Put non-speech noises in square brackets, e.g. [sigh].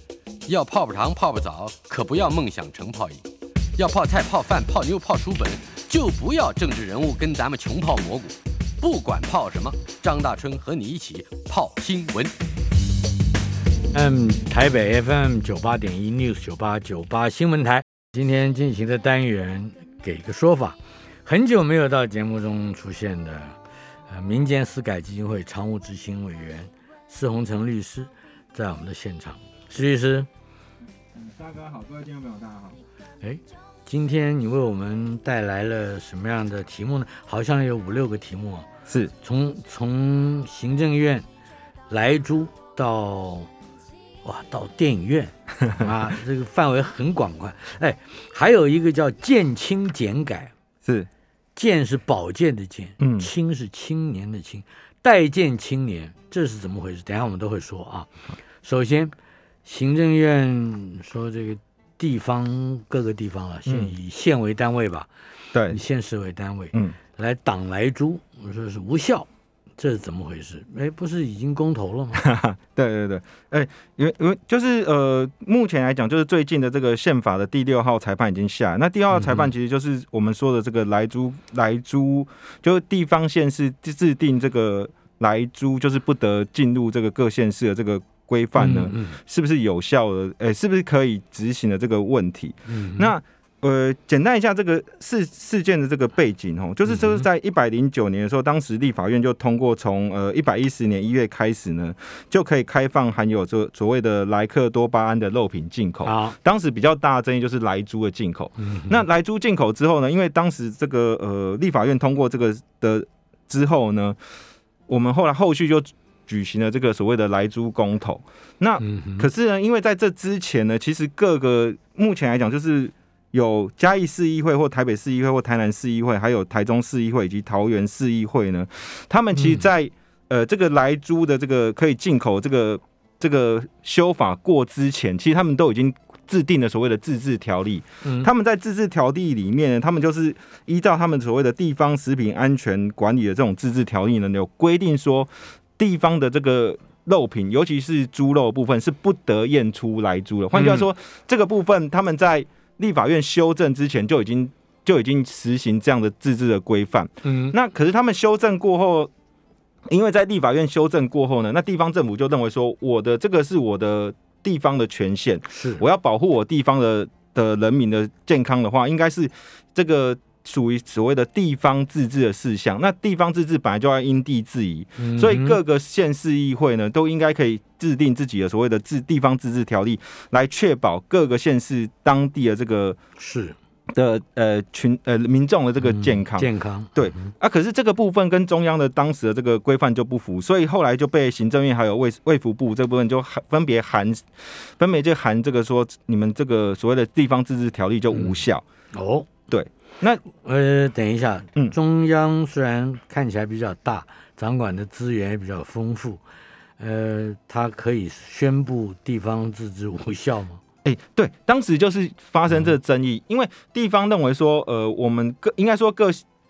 要泡泡糖、泡泡澡，可不要梦想成泡影；要泡菜、泡饭、泡妞、泡书本，就不要政治人物跟咱们穷泡蘑菇。不管泡什么，张大春和你一起泡新闻。嗯，台北 FM 九八点一 News 九八九八新闻台，今天进行的单元给个说法。很久没有到节目中出现的，呃，民间私改基金会常务执行委员施洪成律师，在我们的现场。施律师，大哥好，各位听众朋友大家好。哎，今天你为我们带来了什么样的题目呢？好像有五六个题目啊，是从从行政院来租到哇到电影院 [laughs] 啊，这个范围很广泛。哎，还有一个叫建清简改。是，健是保健的健，嗯青是青年的青，待见青年，这是怎么回事？等下我们都会说啊。首先，行政院说这个地方各个地方啊，现嗯以县为单位吧，对以，县市为单位，嗯，来党来租，我说是无效，这是怎么回事？哎，不是已经公投了吗？[laughs] 对对对，哎、因为因为就是呃，目前来讲，就是最近的这个宪法的第六号裁判已经下来，那第二号裁判其实就是我们说的这个来租来租，就是地方县市制定这个来租，就是不得进入这个各县市的这个规范呢，嗯是不是有效的？哎、是不是可以执行的这个问题？嗯，那呃，简单一下这个事事件的这个背景哦，就是就是在一百零九年的时候，当时立法院就通过从呃一百一十年一月开始呢，就可以开放含有这所谓的莱克多巴胺的肉品进口。好，当时比较大的争议就是莱猪的进口。嗯那莱猪进口之后呢，因为当时这个呃立法院通过这个的之后呢，我们后来后续就举行了这个所谓的莱猪公投。那嗯可是呢，因为在这之前呢，其实各个目前来讲，就是有嘉义市议会或台北市议会或台南市议会，还有台中市议会以及桃园市议会呢，他们其实在、呃这个来猪的这个可以进口这个这个修法过之前，其实他们都已经。制定了所谓的自治条例，嗯他们在自治条例里面呢，他们就是依照他们所谓的地方食品安全管理的这种自治条例呢，有规定说地方的这个肉品，尤其是猪肉部分是不得验出来猪的。换句话说，这个部分他们在立法院修正之前就已经就已经实行这样的自治的规范。嗯那可是他们修正过后，因为在立法院修正过后呢，那地方政府就认为说，我的这个是我的地方的权限，是我要保护我地方的的人民的健康的话，应该是这个属于所谓的地方自治的事项。那地方自治本来就要因地制宜，嗯所以各个县市议会呢，都应该可以制定自己的所谓的自地方自治条例，来确保各个县市当地的这个是。的呃群呃民众的这个健康。健康。对。啊，可是这个部分跟中央的当时的这个规范就不符，所以后来就被行政院还有卫卫福部这部分就含分别含分别就含这个说你们这个所谓的地方自治条例就无效。哦，对，那呃，等一下，嗯中央虽然看起来比较大，掌管的资源也比较丰富，呃，它可以宣布地方自治无效吗？哎、对，当时就是发生这个争议，因为地方认为说，呃，我们各应该说各